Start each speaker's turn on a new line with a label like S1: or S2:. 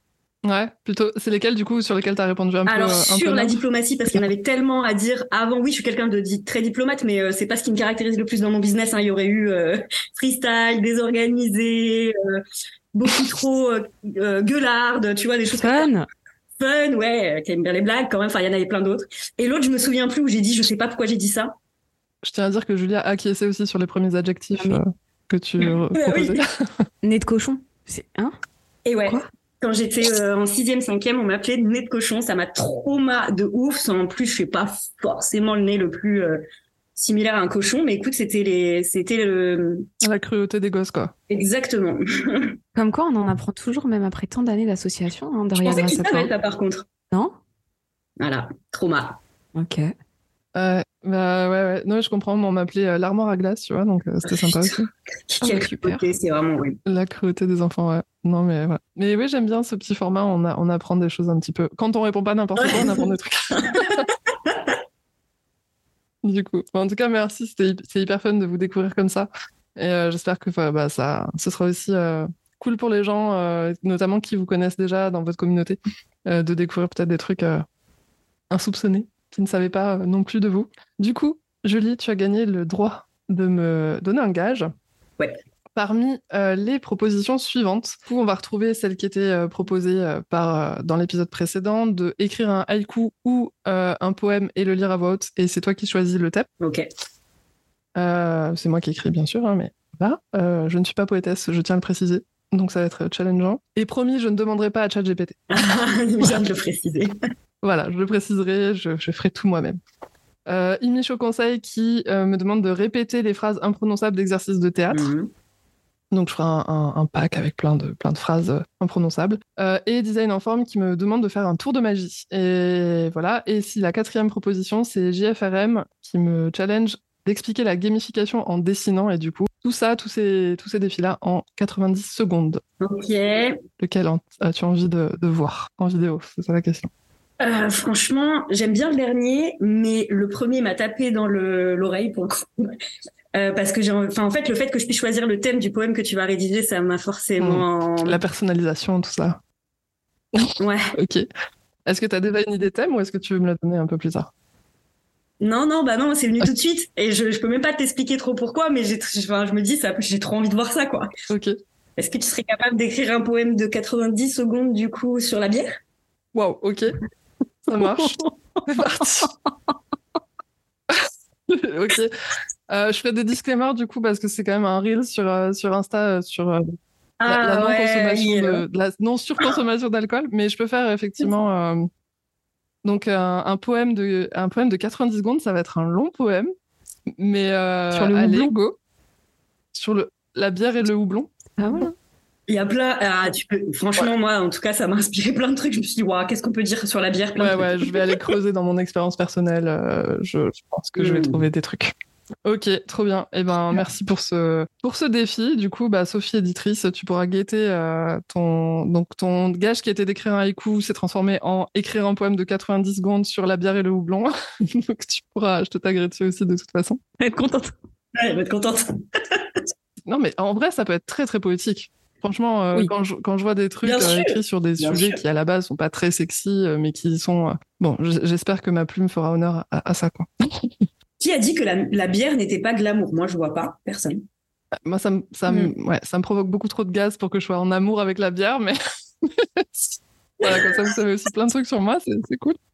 S1: Ouais, plutôt, c'est lesquels, du coup, sur lesquels tu as répondu un
S2: Alors,
S1: peu euh, un
S2: sur
S1: peu
S2: la
S1: non
S2: diplomatie, parce qu'il y en avait tellement à dire avant. Oui, je suis quelqu'un de dit- très diplomate, mais euh, c'est pas ce qui me caractérise le plus dans mon business. hein. Il y aurait eu euh, freestyle, désorganisé, euh, beaucoup trop euh, euh, gueularde, tu vois, des choses comme ça.
S3: Fun
S2: fun, ouais, euh, qui aime bien les blagues quand même. Enfin, il y en avait plein d'autres. Et l'autre, je me souviens plus où j'ai dit, je sais pas pourquoi j'ai dit ça.
S1: Je tiens à dire que Julia a acquiescé aussi sur les premiers adjectifs
S3: Ah, mais-
S1: euh, que tu euh,
S2: oui.
S1: proposais.
S3: Nez de cochon C'est hein
S2: Et ouais.
S3: Quoi
S2: quand j'étais euh, en sixième, cinquième, on m'appelait nez de cochon. Ça m'a trauma de ouf. sans- En plus, je suis pas forcément le nez le plus euh, similaire à un cochon, mais écoute, c'était les, c'était le,
S1: La cruauté des gosses, quoi.
S2: exactement.
S3: Comme quoi, on en apprend toujours, même après tant d'années d'association, hein,
S2: Je
S3: Dorian
S2: pensais
S3: grâce
S2: qu'il
S3: à toi.
S2: savait ça par contre.
S3: Non
S2: Voilà, trauma.
S3: Ok.
S1: Ouais, bah, ouais, ouais. Non, je comprends, mais on m'appelait euh, l'armoire à glace, tu vois, donc euh, c'était sympa aussi.
S3: Ah,
S2: Quel
S3: super.
S2: côté, c'est vraiment ouais.
S1: La cruauté des enfants, ouais. Non, mais ouais. Mais oui, j'aime bien ce petit format, on, a- on apprend des choses un petit peu. Quand on répond pas n'importe quoi, on apprend des trucs. du coup, Bon, en tout cas, merci, c'était hy- c'est hyper fun de vous découvrir comme ça. Et euh, j'espère que enfin, bah, ça, ce sera aussi euh, cool pour les gens, euh, notamment qui vous connaissent déjà dans votre communauté, euh, de découvrir peut-être des trucs euh, insoupçonnés, qui ne savaient pas euh, non plus de vous. Du coup, Julie, tu as gagné le droit de me donner un gage parmi euh, les propositions suivantes. Du coup, on va retrouver celle qui était euh, proposée euh, par, euh, dans l'épisode précédent de écrire un haïku ou euh, un poème et le lire à voix haute. Et c'est toi qui choisis le thème.
S2: Ok.
S1: Euh, c'est moi qui écris, bien sûr, hein, mais voilà. Euh, je ne suis pas poétesse, je tiens à le préciser. Donc ça va être euh, challengeant. Et promis, je ne demanderai pas à ChatGPT.
S2: Il me vient de le préciser.
S1: Voilà, je le préciserai, je, je ferai tout moi-même. Euh, Imicho Conseil qui euh, me demande de répéter les phrases imprononçables d'exercices de théâtre.
S2: Mhm.
S1: Donc je ferai un, un- un pack avec plein de, plein de phrases euh, imprononçables. Euh, et Design en forme qui me demande de faire un tour de magie. Et voilà. Et si la quatrième proposition, c'est JFRM qui me challenge d'expliquer la gamification en dessinant. Et du coup, tout ça, tous ces, tous ces défis-là en 90 secondes.
S2: Ok.
S1: Lequel en- as-tu envie de, de voir en vidéo C'est ça la question.
S2: Euh, franchement, j'aime bien le dernier, mais le premier m'a tapé dans le- l'oreille pour le coup. Euh, parce que j'ai, enfin, en fait, le fait que je puisse choisir le thème du poème que tu vas rédiger, ça m'a forcément.
S1: Hmm. La personnalisation, tout ça.
S2: Ouais.
S1: Ok. Est-ce que tu as déjà une idée thème ou est-ce que tu veux me la donner un peu plus tard
S2: Non, non, bah non, c'est venu tout de suite, et je, je peux même pas t'expliquer trop pourquoi, mais j'ai, enfin, je me dis, ça, j'ai trop envie de voir ça, quoi.
S1: Ok.
S2: Est-ce que tu serais capable d'écrire un poème de 90 secondes du coup sur la bière
S1: Waouh, ok. Ça marche. C'est parti. ok. Euh, je ferai des disclaimers du coup parce que c'est quand même un reel sur, euh, sur Insta euh, sur euh, la, la non-consommation
S2: Ah il est là.
S1: de- de la non-surconsommation d'alcool, mais je peux faire effectivement euh, donc euh, un, un poème de, un poème de 90 secondes, ça va être un long poème, mais euh,
S3: Sur le
S1: allez,
S3: houblon.
S1: go. Sur le, la bière et le houblon.
S3: Ah voilà.
S2: Il y a plein. Ah, tu peux. Franchement, moi, en tout cas, ça m'a inspiré plein de trucs. Je me suis dit, waouh, qu'est-ce qu'on peut dire sur la bière plein de
S1: Ouais,
S2: trucs.
S1: ouais, je vais aller creuser dans mon expérience personnelle. euh, je, je pense que je vais
S2: Mm.
S1: trouver des trucs. Ok, trop bien. Eh ben, merci pour ce, pour ce défi. Du coup, bah, Sophie, éditrice, tu pourras guetter euh, ton, donc, ton gage qui était d'écrire un haïku s'est transformé en écrire un poème de 90 secondes sur la bière et le houblon. donc, tu pourras, je te taguerai dessus aussi de toute façon.
S3: Être contente.
S2: Ouais, je vais être contente.
S1: Non, mais en vrai, ça peut être très, très poétique. Franchement, euh,
S3: Oui.
S1: quand, je, quand je vois des trucs
S2: Bien
S1: euh,
S2: sûr.
S1: écrits sur des
S2: Bien
S1: sujets
S2: sûr.
S1: qui, à la base, sont pas très sexy, euh, mais qui sont. euh, Bon, j- j'espère que ma plume fera honneur à, à ça, quoi.
S2: Qui a dit que la, la bière n'était pas de l'amour Moi, je vois pas. Personne.
S1: Euh, Moi, ça me, ça me-
S2: Mm.
S1: ouais, ça me provoque beaucoup trop de gaz pour que je sois en amour avec la bière, mais voilà, comme ça, vous savez aussi plein de trucs sur moi, c'est c'est cool.